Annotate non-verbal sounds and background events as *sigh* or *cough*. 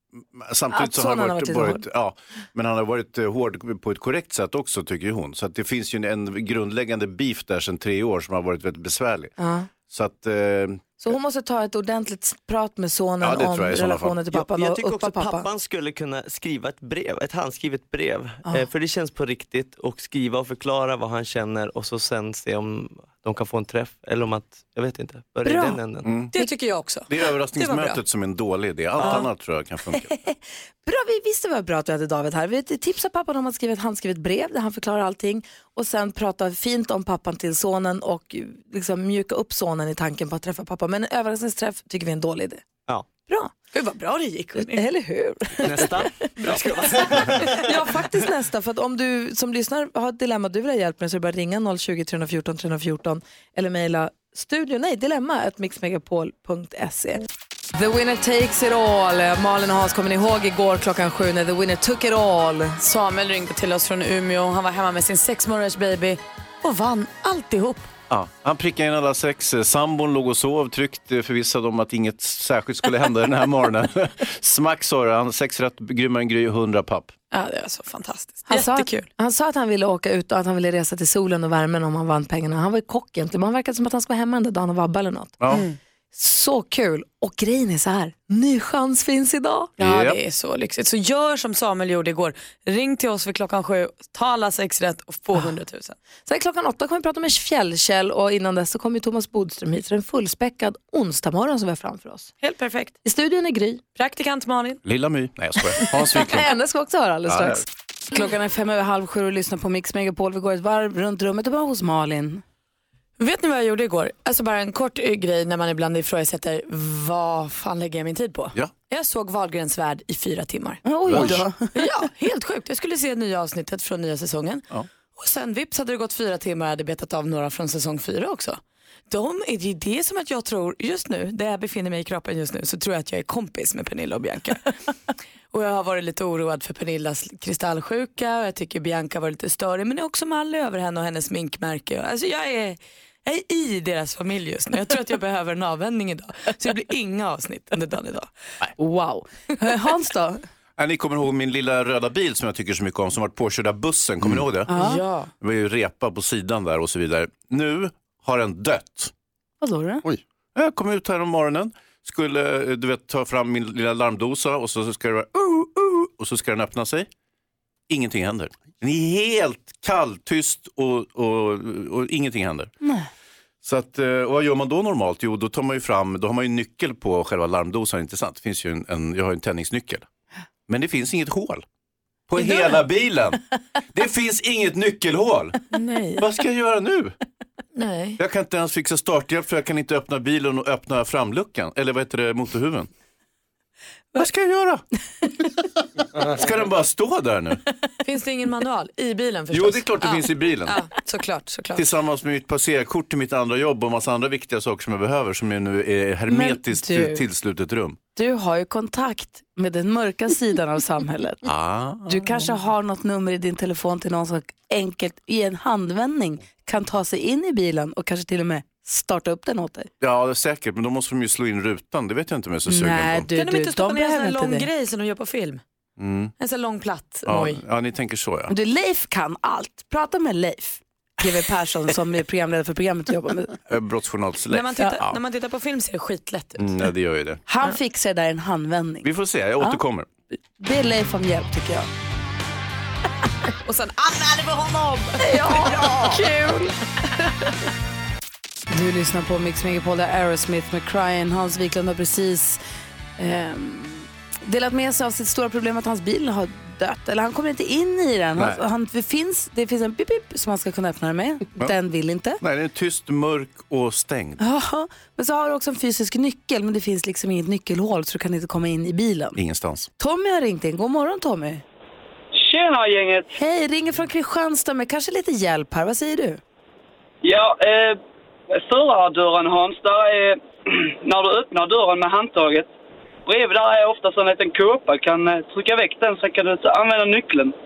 Samtidigt Att så har han sonen varit, har varit lite varit ja, men han har varit eh, hård på ett korrekt sätt också tycker ju hon. Så att det finns ju en, en grundläggande beef där sedan tre år som har varit väldigt besvärlig. Ja. Så att, eh, Så hon måste ta ett ordentligt prat med sonen Ja, det om tror jag i sådana relationen fall. till Ja, pappan jag och tycker också uppa att pappan. pappan skulle kunna skriva ett brev, ett handskrivet brev. Eh, för det känns på riktigt och skriva och förklara vad han känner och så sen se om de kan få en träff eller om att, jag vet inte, börja Bra. i den änden. Det tycker jag också. det är överraskningsmötet bra. som är en dålig idé. Allt annat tror jag kan funka. Bra, vi visste det var bra att vi hade David här. Vi tipsar pappan om att skriva ett handskrivet brev där han förklarar allting och sen prata fint om pappan till sonen och eh, liksom mjuka upp sonen i tanken på att träffa pappa. Men en överraskningsträff tycker vi är en dålig idé. Ja. Bra, Gud vad bra det gick. hörni. eller hur? Nästa. ja, faktiskt nästa. För att om du som lyssnar har ett dilemma du vill ha hjälp med så är det bara att ringa 020 314 314 eller mejla studion, nej dilemma, at mixmegapol.se. The winner takes it all. Malin och Hans, kommer ni ihåg igår klockan sju när the winner took it all? Samuel ringde till oss från Umeå. Han var hemma med sin sex månaders baby och vann alltihop. Ja, han prickade in alla sex. Sambon låg och sov tryggt eh, förvissad om att inget särskilt skulle hända den här *laughs* morgonen. Smack sa det, han sex rätt, grymmare än Gry, 100 papp. Ja, det var så fantastiskt. Han sa, att, Jättekul. han sa att han ville åka ut och att han ville resa till solen och värmen om han vann pengarna. Han var ju kock egentligen, men han verkade som att han skulle vara hemma den där dagen och vabba eller något. Ja. Så kul! Och grejen är så här, ny chans finns idag. Ja, Japp. det är så lyxigt. Så gör som Samuel gjorde igår. Ring till oss vid klockan sju, ta alla sex rätt och få 100 000. Sen klockan åtta kommer vi prata med Fjällkäll och innan dess så kommer ju Thomas Bodström hit. Så det är en fullspäckad onsdagmorgon som vi har framför oss. Helt perfekt. I studion är Gry. Praktikant Malin. Lilla My. Nej, jag skojar. Hans *laughs* Wiklund. *laughs* Henne ska vi också höra alldeles Ja, strax. Klockan är fem över halv sju och lyssnar på Mix Megapol. Vi går ett varv runt rummet och börjar hos Malin. Vet ni vad jag gjorde igår? Alltså bara en kort eh, grej när man ibland ifrågasätter vad fan lägger jag min tid på? Ja. Jag såg Wahlgrens värld i fyra timmar. Oj. ja, helt sjukt. Jag skulle se nya avsnittet från nya säsongen. Och sen vips hade det gått fyra timmar och jag hade betat av några från säsong fyra också. De, är det är det som att jag tror just nu, där jag befinner mig i kroppen just nu, så tror jag att jag är kompis med Pernilla och Bianca. och jag har varit lite oroad för Pernillas kristallsjuka och jag tycker Bianca var lite större men jag är också mall över henne och hennes sminkmärke. Alltså jag är, jag är i deras familj just nu. Jag tror att jag behöver en avvändning idag. Så det blir inga avsnitt under dagen idag. Wow. Eh, Hans då? Ja, Ni kommer ihåg min lilla röda bil som jag tycker så mycket om, som varit påkörd av bussen. Kommer ni ihåg det? Mm. Ja. Det var ju repa på sidan där och så vidare. Nu har den dött. Vadå då? Jag kom ut här om morgonen, skulle eh, du vet, ta fram min lilla larmdosa och så ska det vara uh, uh, och så ska den öppna sig. Ingenting händer. Den är helt kall, tyst och, och, och ingenting händer. Så att, eh, och vad gör man då normalt? Jo, då tar man ju fram, då har man ju nyckel på själva larmdosan, inte sant? Det finns ju en, en, jag har ju en tändningsnyckel. Men det finns inget hål. På hela bilen. Det finns inget nyckelhål. Nej. Vad ska jag göra nu? Nej. Jag kan inte ens fixa starthjälp för jag kan inte öppna bilen och öppna framluckan, eller vad heter det, motorhuven. Vad ska jag göra? Ska den bara stå där nu? Finns det ingen manual i bilen förstås? Jo, det är klart det finns i bilen. Ja, såklart, såklart. Tillsammans med mitt passerkort till mitt andra jobb och massa andra viktiga saker som jag behöver som jag nu är hermetiskt Men du- tillslutet rum. *laughs* Du har ju kontakt med den mörka sidan av samhället. Ah. Du kanske har något nummer i din telefon till någon som enkelt i en handvändning kan ta sig in i bilen och kanske till och med starta upp den åt dig. Ja, det är säkert, men då måste de ju slå in rutan. Det vet jag inte om jag är så sugen Nej, på. du, Kan de du, inte de stoppa ner en sån behöver här inte lång det. grej som de gör på film? Mm. En sån här lång platt Ja, noj. ja, ni tänker så ja. Men Du, Leif kan allt. Prata med Leif. GW Persson som är programledare för programmet du jobbar med. Eh, Brottsjournalsläkt. När man, tittar, Ja. när man tittar på film ser det skitlätt ut. Mm, nej, det gör ju det. Han fixar det där i en handvändning. Vi får se, jag återkommer. Be Leif om hjälp tycker jag. Och sen anmäler vi *laughs* honom! Du lyssnar på Mix Megapol, där Aerosmith med Crying. Hans Wiklund har precis ehm, delat med sig av sitt stora problem att hans bil har dött. Eller han kommer inte in i den. Han, Nej. han, det, finns, det finns en pip, pip som han ska kunna öppna den med. Den vill inte. Nej, den är tyst, mörk och stängd. Ja, men så har du också en fysisk nyckel men det finns liksom inget nyckelhål så du kan inte komma in i bilen. Ingenstans. Tommy har ringt in. God morgon Tommy. Tjena gänget! Hej, ringer från Kristianstad med kanske lite hjälp här. Vad säger du? Ja, eh, förardörren Hans, där är, *clears throat* när du öppnar dörren med handtaget, bredvid där är oftast en liten kåpa. Kan eh, trycka väck den så kan du ta- använda nyckeln.